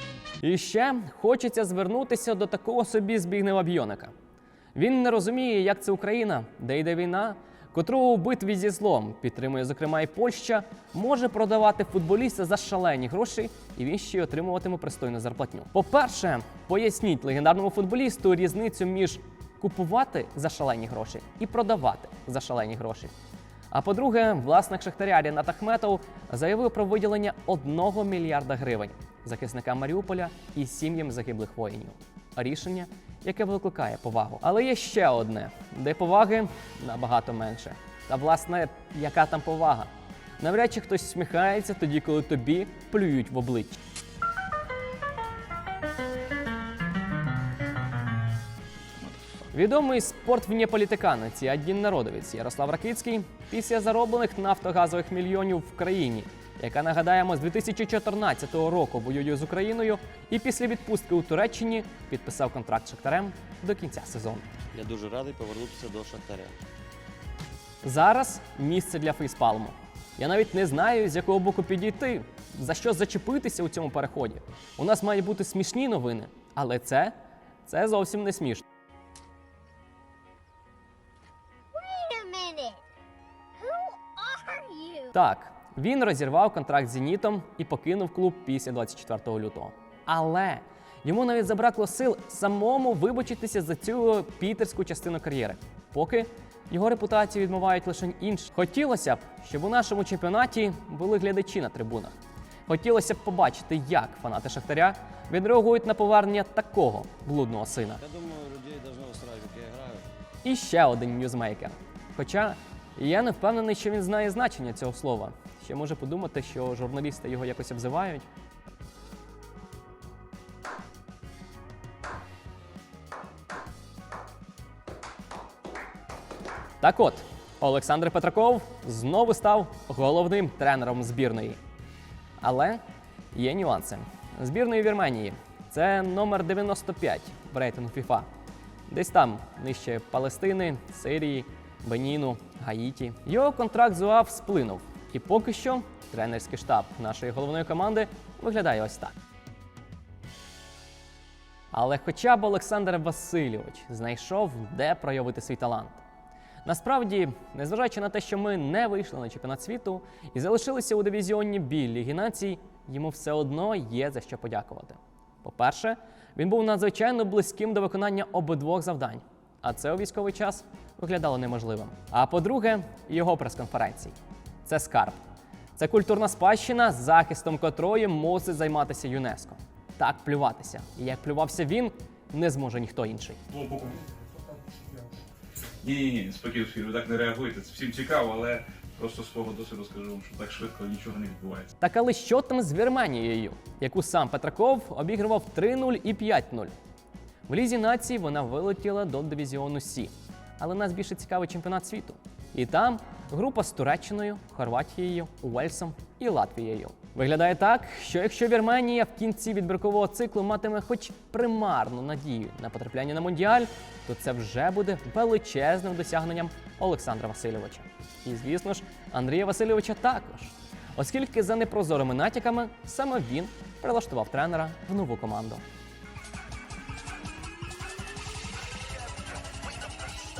І ще хочеться звернутися до такого собі Збігнева Бйоника. Він не розуміє, як це Україна, де йде війна, котру у битві зі злом підтримує, зокрема, і Польща, може продавати футболіста за шалені гроші, і він ще й отримуватиме пристойну зарплатню. По-перше, поясніть легендарному футболісту різницю між купувати за шалені гроші і продавати за шалені гроші. А по-друге, власник Шахтаря Рінат Ахметов заявив про виділення 1 мільярда гривень захисникам Маріуполя і сім'ям загиблих воїнів. Рішення, яке викликає повагу. Але є ще одне, де поваги набагато менше. Та власне, яка там повага? Навряд чи хтось сміхається тоді, коли тобі плюють в обличчя. Відомий спортвнєполітиканець і адміннародовець Ярослав Ракицький після зароблених нафтогазових мільйонів в країні, яка нагадаємо з 2014 року воює з Україною, і після відпустки у Туреччині підписав контракт з Шахтарем до кінця сезону. Я дуже радий повернутися до Шахтаря. Зараз місце для фейспалму. Я навіть не знаю, з якого боку підійти, за що зачепитися у цьому переході. У нас мають бути смішні новини, але це, це зовсім не смішно. Так, він розірвав контракт з Зенітом і покинув клуб після 24 лютого. Але йому навіть забракло сил самому вибачитися за цю пітерську частину кар'єри, поки його репутацію відмивають лише інші. Хотілося б, щоб у нашому чемпіонаті були глядачі на трибунах. Хотілося б побачити, як фанати Шахтаря відреагують на повернення такого блудного сина. Я думаю, людей должно устраивать, как я играю. І ще один ньюзмейкер. Хоча я не впевнений, що він знає значення цього слова. Ще може подумати, що журналісти його якось обзивають. Так от, Олександр Петраков знову став головним тренером збірної. Але є нюанси. Збірної Вірменії це номер 95 в рейтингу FIFA. Десь там, нижче Палестини, Сирії, Беніну, Гаїті. Його контракт з УАФ сплинув. І поки що тренерський штаб нашої головної команди виглядає ось так. Але хоча б Олександр Васильович знайшов, де проявити свій талант. Насправді, незважаючи на те, що ми не вийшли на чемпіонат світу і залишилися у дивізіоні Бі Ліги націй, йому все одно є за що подякувати. По-перше, він був надзвичайно близьким до виконання обидвох завдань, а це у військовий час виглядало неможливим. А по-друге, його прес-конференції. Це скарб. Це культурна спадщина, захистом котрої мусить займатися ЮНЕСКО. Так плюватися. І як плювався він, не зможе ніхто інший. Ні, ні, ні, спокійно, ви так не реагуєте. Це всім цікаво, але просто свого досвіду скажу вам, що так швидко нічого не відбувається. Так але що там з Вірменією, яку сам Петраков обігрував 3-0 і 5-0? В лізі націй вона вилетіла до дивізіону Сі. Але нас більше цікавий чемпіонат світу. І там група з Туреччиною, Хорватією, Уельсом і Латвією. Виглядає так, що якщо Вірменія в кінці відбіркового циклу матиме хоч примарну надію на потрапляння на Мондіаль, то це вже буде величезним досягненням Олександра Васильовича. І, звісно ж, Андрія Васильовича також. Оскільки за непрозорими натяками саме він прилаштував тренера в нову команду.